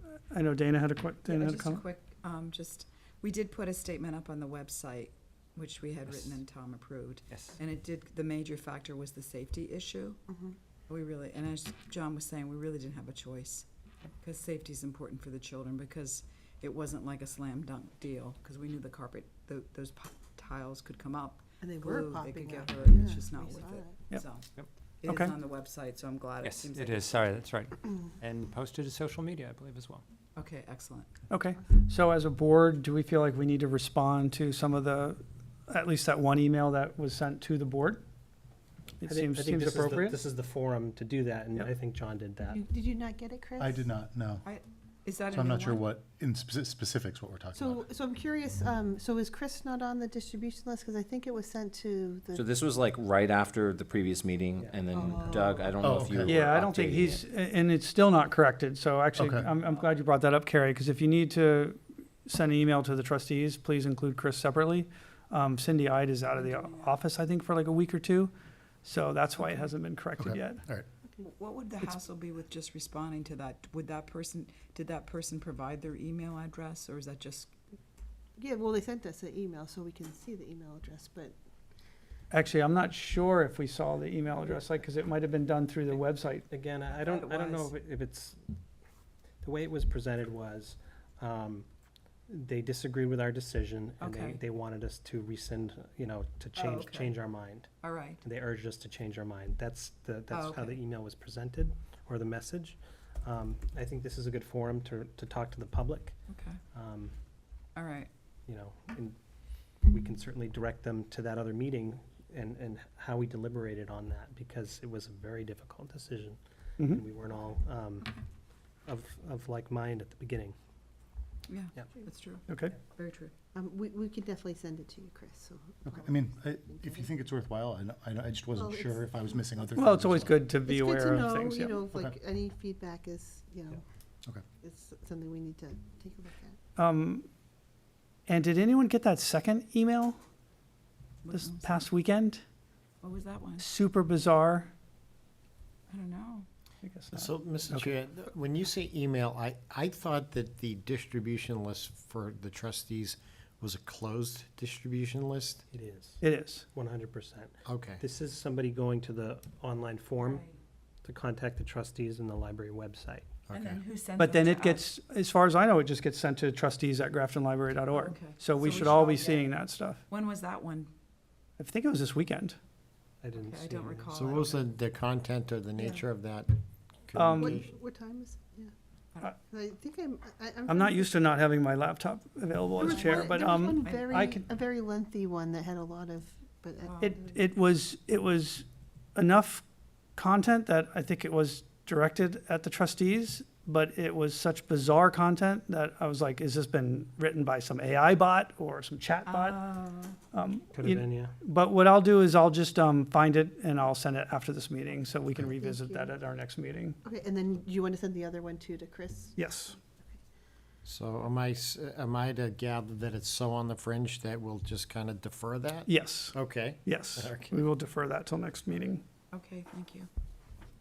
I know Dana had a que, Yeah, Dana had a Just a comment? quick, um, just, we did put a statement up on the website, which we had written Yes. and Tom approved. Yes. And it did, the major factor was the safety issue. We really, and as John was saying, we really didn't have a choice. Because safety's important for the children, because it wasn't like a slam dunk deal, because we knew the carpet, tho- those po- tiles could come up. And they glue, were They could popping get up. hurt, and it's Yeah, just not we worth saw it, Yep. so. Yep. It is Okay. on the website, so I'm glad it Yes, seems like. it is, sorry, that's right. And posted to social media, I believe, as well. Okay, excellent. Okay, so as a board, do we feel like we need to respond to some of the, at least that one email that was sent to the board? It I think- I seems, think seems this is the- appropriate? This is the forum to do that, and Yep. I think John did that. You- Did you not get it, Chris? I did not, know, Is that? So I'm in the not sure warrant? what, in speci- specifics, what we're talking So, about. so I'm curious, Mm-hmm. um, so is Chris not on the distribution list? Because I think it was sent to So the, this was like right after the previous meeting, and then Oh. Doug, I don't know Oh, if you were okay. Yeah, I don't think updating he's, it. a- and it's still not corrected, so actually, Okay. I'm, I'm glad you brought that up, Carrie, because if you need to send an email to the trustees, please include Chris separately. Um, Cindy Ide is out of the o- office, I think, for like a week or two, so that's why it hasn't been corrected Okay. yet. All right, What would the hassle be with just responding to that? Would that person, did that person provide their email address, or is that just? yeah, well, they sent us an email, so we can see the email address, but Actually, I'm not sure if we saw the email address, like, because it might have been done through the website. Again, I I don't, Mm-hmm. Thought it I don't know was. if it- if it's, the way it was presented was, um, they disagreed with our decision, and they, Okay. Oh, they wanted us to rescind, you know, to change, okay. change our mind. All right, They urged us to change our mind. That's the, that's how Oh, okay. the email was presented, or the message. Um, I think this is a good forum to, to talk to the public. okay, Um, all right. you know, and we can certainly direct them to that other meeting and, and how we deliberated on that, because it was a very difficult decision. Mhm. And we weren't all, um, of, of like mind at the beginning. Yeah, Yep. that's true. Okay. Very true. um, we, we could definitely send it to you, Chris, so. okay, I mean, I- if you think it's worthwhile, I know- I, know- I just wasn't Well, sure it's- if I was missing other things. Well, it's or always something. good to be It's good aware to of know, things, You yeah. know, if, Okay. like, any feedback is, you know, Okay. it's something we need to take a look at. Um, and did anyone get that second email What this was- past weekend? What was that one? Super bizarre. I don't know. I guess not. So, Mr. Okay. Chair, th- when you say email, I, I thought that the distribution list for the trustees was a closed distribution list? It is, It is. one hundred percent. Okay, This is somebody going to the online form to contact the trustees and the library website. And okay. then who sent But then them it to gets, us? as far as I know, it just gets sent to trustees at graftonlibrary.org. Okay. So we should all all be get it. seeing that stuff. When was that one? I think it was this weekend. I didn't Okay, see. I don't it. recall. So I what don't was know. the, the content or the Yeah. nature of that Um, What, communication? what time is, it? yeah. I don't- 'Cause I think I'm, I, Uh, I'm. I'm not used to not having my laptop available as chair, but, um, I- There was I one very, can- a very lengthy one that had a lot of, but. uh, I- Wow. It, it was, it was enough content that I think it was directed at the trustees, but it was such bizarre content that I was like, has this been written by some AI bot or some chat bot? Oh, Um, Could you- have been, yeah. But what I'll do is I'll just, um, find it and I'll send it after this meeting, so we can revisit you. that at our next meeting. Okay, and then you want to send the other one too to Chris? Yes. So am I, s- am I to gather that it's so on the fringe that we'll just kind of defer that? Yes, Okay. yes. Okay. We will defer that till next meeting. Okay, thank you.